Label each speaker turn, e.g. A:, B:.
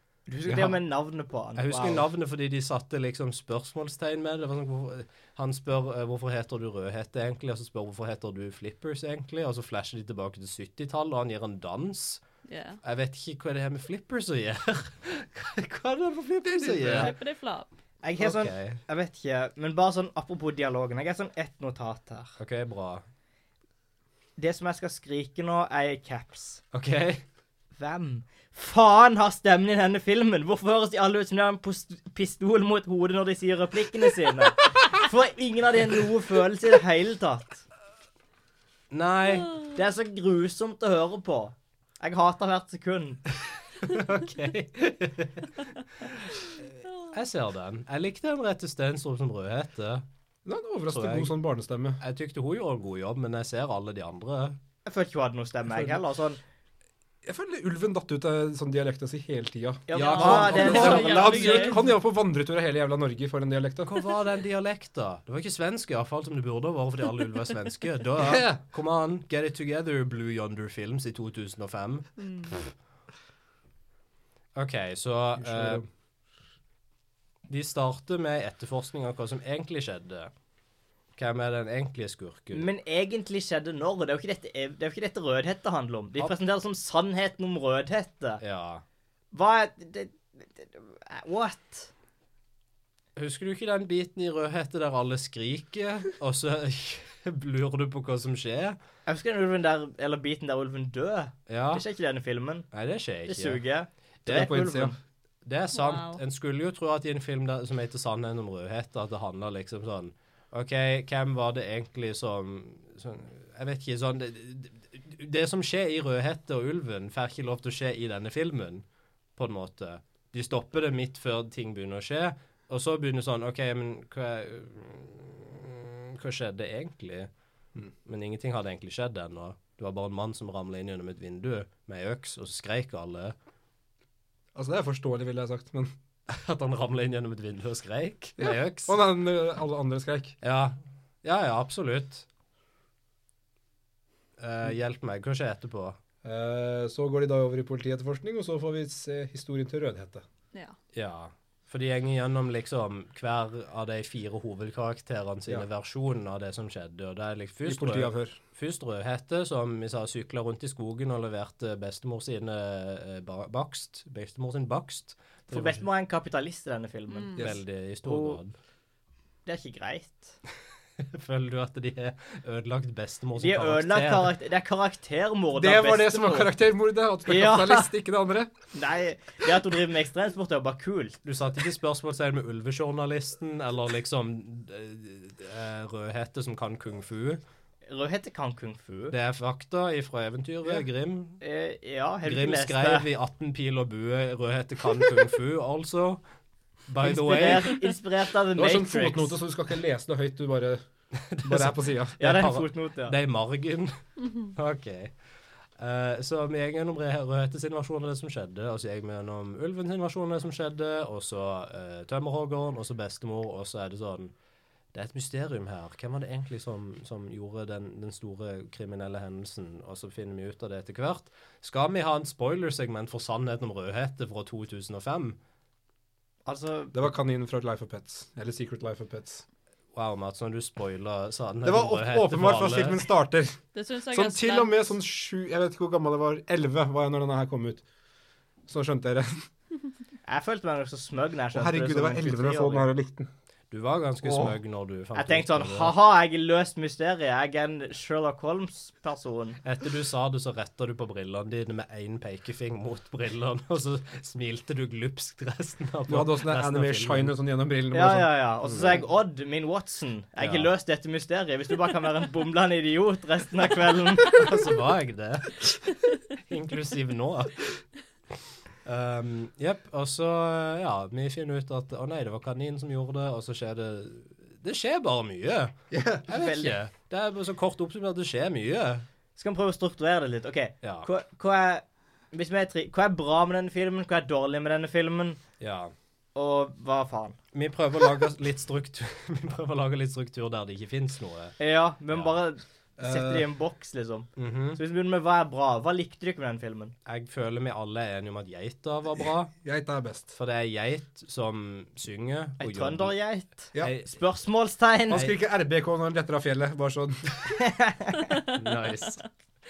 A: Du husker
B: Ja.
A: det med navnet på han?
C: Jeg husker
A: Wow.
C: navnet fordi de satte liksom spørsmålstegn med det. det. var sånn, hvorfor, han spør eh, hvorfor heter du Rødhette egentlig, og så spør hvorfor heter du Flippers egentlig, og så flasher de tilbake til 70-tallet, og han gir en dans.
D: Yeah.
C: Jeg vet ikke hva det er med Flippers å gjøre. hva er det med Flippers å gjøre?
D: Flipper de flap.
A: Jeg har sånn,
C: Ok.
A: jeg vet ikke, men bare sånn apropos dialogen. Jeg har sånn ett notat her.
C: OK, bra.
A: Det som jeg skal skrike nå, er i caps.
C: OK.
A: Hvem faen har stemmen i denne filmen? Hvorfor høres de alle ut som de har en post- pistol mot hodet når de sier replikkene sine? For ingen av de har noe følelse i det hele tatt.
C: Nei.
A: Det er så grusomt å høre på. Jeg hater hvert sekund.
C: OK. Jeg ser den. Jeg likte Henriette Stensrup som Rødhette.
B: Det er en
C: Tror
B: overraskende
C: jeg.
B: god sånn barnestemme.
C: Jeg tykte hun gjorde en god jobb, men jeg ser alle de andre.
A: Jeg følte ikke hun hadde noe stemme, jeg heller. Sånn
B: Jeg føler ulven datt ut av sånn dialekta si hele tida.
A: Ja,
C: Ja,
A: hva er
C: det
B: Han
C: er
A: det?
C: så
B: han-
D: jævlig gøy.
B: han var på vandretur av hele jævla Norge for en dialekt.
C: Hva var den dialekta? Det var ikke svensk, iallfall, som det burde ha vært, fordi alle ulver er svenske. Da, Come on, Get It Together, Blue Yonder Films i 2005.
A: Mm.
C: OK, så eh, de starter med etterforskning av hva som egentlig skjedde. Hvem er den egentlige skurken?
A: Men egentlig skjedde når? Det er jo ikke dette, det er jo ikke dette Rødhette handler om. De presenterer det som sannheten om Rødhette.
C: Ja.
A: Hva er det, det, det, What?
C: Husker du ikke den biten i Rødhette der alle skriker, og så lurer du på hva som skjer?
A: Jeg husker den ulven der, eller biten der ulven dør.
C: Ja.
A: Det skjer ikke i denne filmen.
C: Nei, det skjer
A: Det
C: ikke.
A: suger.
C: Det er
A: Drep
B: på innsiden.
A: ulven.
C: Det er sant.
D: Wow.
C: En skulle jo tro at i en film der, som heter 'Sannheten om rødhette', at det handler liksom sånn OK, hvem var det egentlig som, som Jeg vet ikke, sånn det, det, det som skjer i 'Rødhette og ulven', får ikke lov til å skje i denne filmen, på en måte. De stopper det midt før ting begynner å skje, og så begynner sånn OK, men hva Hva skjedde egentlig? Men ingenting hadde egentlig skjedd ennå. Det var bare en mann som ramla inn gjennom et vindu med ei øks, og så skreik alle.
B: Altså, det er forståelig, ville jeg sagt, men
C: At han ramla inn gjennom et vindu og skreik med øks?
B: Å nei, men, ø, alle andre skreik.
C: Ja. ja, ja, absolutt. Eh, hjelp meg, hva skjer etterpå?
B: Eh, Så går de da over i politietterforskning, og så får vi se historien til Rødhette.
D: Ja.
C: Ja. For de går gjennom liksom hver av de fire hovedkarakterene sine
B: Ja.
C: versjoner av det som skjedde. og det er liksom
B: I
C: først Rød-
B: politiavhør.
C: Først Rødhette, som vi sa sykla rundt i skogen og leverte bestemor sine eh, ba- bakst. Bestemor sin bakst.
A: For
B: Mm.
A: Bestemor er en kapitalist i denne filmen.
B: Yes.
C: Veldig i stor
A: Og-
C: grad.
A: Det er ikke greit.
C: Føler du at de har ødelagt bestemor som
A: De er ødelagt
C: karakter?
A: karakter... Det er karaktermord.
B: Det
A: av
B: var det som var
A: bestemor.
B: karaktermordet. At det var
A: Ja.
B: kapitalist, ikke det andre.
A: Nei, det at hun driver med ekstremsport, er jo bare kult.
C: Du satte ikke spørsmålstegn med ulvejournalisten eller liksom eh, eh, Rødhette som kan kung fu.
A: Rødhette kan kung fu.
C: Det er fakta fra eventyret. Grim.
A: Eh, ja, har du ikke
C: Grim
A: lest
C: skrev
A: det?
C: i 18 pil og bue Rødhette kan kung fu, altså. By the way.
A: Inspirert, inspirert av The
B: Det var sånn
A: Matrix.
B: fotnote, så du skal ikke lese det høyt. Du bare, bare er på sida.
A: Ja, det er en
C: Para-
A: fotnote, ja.
C: Det er i margen.
A: Mhm.
C: OK. Eh, så vi gikk gjennom Re- Rødhettes invasjon av det som skjedde, og så gikk vi gjennom ulvens invasjon av det som skjedde, og så uh, tømmerhoggeren, og så bestemor, og så er det sånn Det er et mysterium her. Hvem var det egentlig som, som gjorde den, den store kriminelle hendelsen? Og så finner vi ut av det etter hvert. Skal vi ha en spoilersegment for sannheten om Rødhette fra 2005?
A: Altså,
B: Det var kaninen fra Life of Pets. Eller Secret Life of Pets.
C: Wow, Mats, når du spoiler sannheten
B: Det var
C: om
B: åp-
C: Rødhette for
B: åpenbart fra
C: alle.
B: filmen starter.
D: Det syns jeg
B: Sånn
D: er
B: til og med sånn sju Jeg vet ikke hvor gammel jeg var. Elleve var jeg når denne her kom ut. Så skjønte sånn dere.
A: jeg følte meg så smøgg når jeg
B: Å,
A: skjønte
B: herregud, det
A: som
B: var
A: en
B: elleve da jeg så
A: 23-åring.
B: den her og likte den.
C: Du var ganske
B: Åh.
C: smøg når du fant
A: Jeg tenkte
C: av
A: sånn
C: det.
A: Ha-ha, jeg har løst mysteriet. Jeg er en Sherlock Holmes-person.
C: Etter du sa det, så retta du på brillene dine med én pekefing mot brillene, og så smilte du glupskt resten av
B: Du hadde også den
C: resten av
B: anime
C: filmen.
B: shine sånn gjennom brillene.
A: Ja,
B: bare
A: ja,
B: sånn.
A: ja. Og så sa jeg Odd, min Watson. Jeg har
C: Ja.
A: løst dette mysteriet. Hvis du bare kan være en bomlende idiot resten av kvelden.
C: Og så var jeg det. Inklusiv nå. Um, Jepp. og så, ja, vi finner ut at å nei, det var kaninen som gjorde det, og så skjer det Det skjer bare mye. Jeg vet ikke. Det er bare så kort oppsummert, det skjer mye.
A: Skal vi prøve å strukturere det litt? OK.
C: Ja.
A: Hva, hva, er, hvis vi er tri hva er bra med denne filmen? Hva er dårlig med denne filmen?
C: ja.
A: Og hva faen?
C: Vi prøver å lage litt struktur, vi prøver å lage litt struktur der det ikke fins noe.
A: Ja, vi må
C: Ja. Eh,
A: bare sette det i en boks, liksom.
C: Mhm.
A: Så hvis vi begynner med hva er bra, hva likte du ikke med den filmen?
C: Jeg føler vi alle er enige om at geita var bra.
B: Geita er best.
C: For det er geit som synger.
A: Ei
C: og jobber-
A: trøndergeit?
B: Ja.
C: Ei-
A: Spørsmålstegn?
B: Han skriker RBK når han letter av fjellet. Bare sånn.
C: Nice.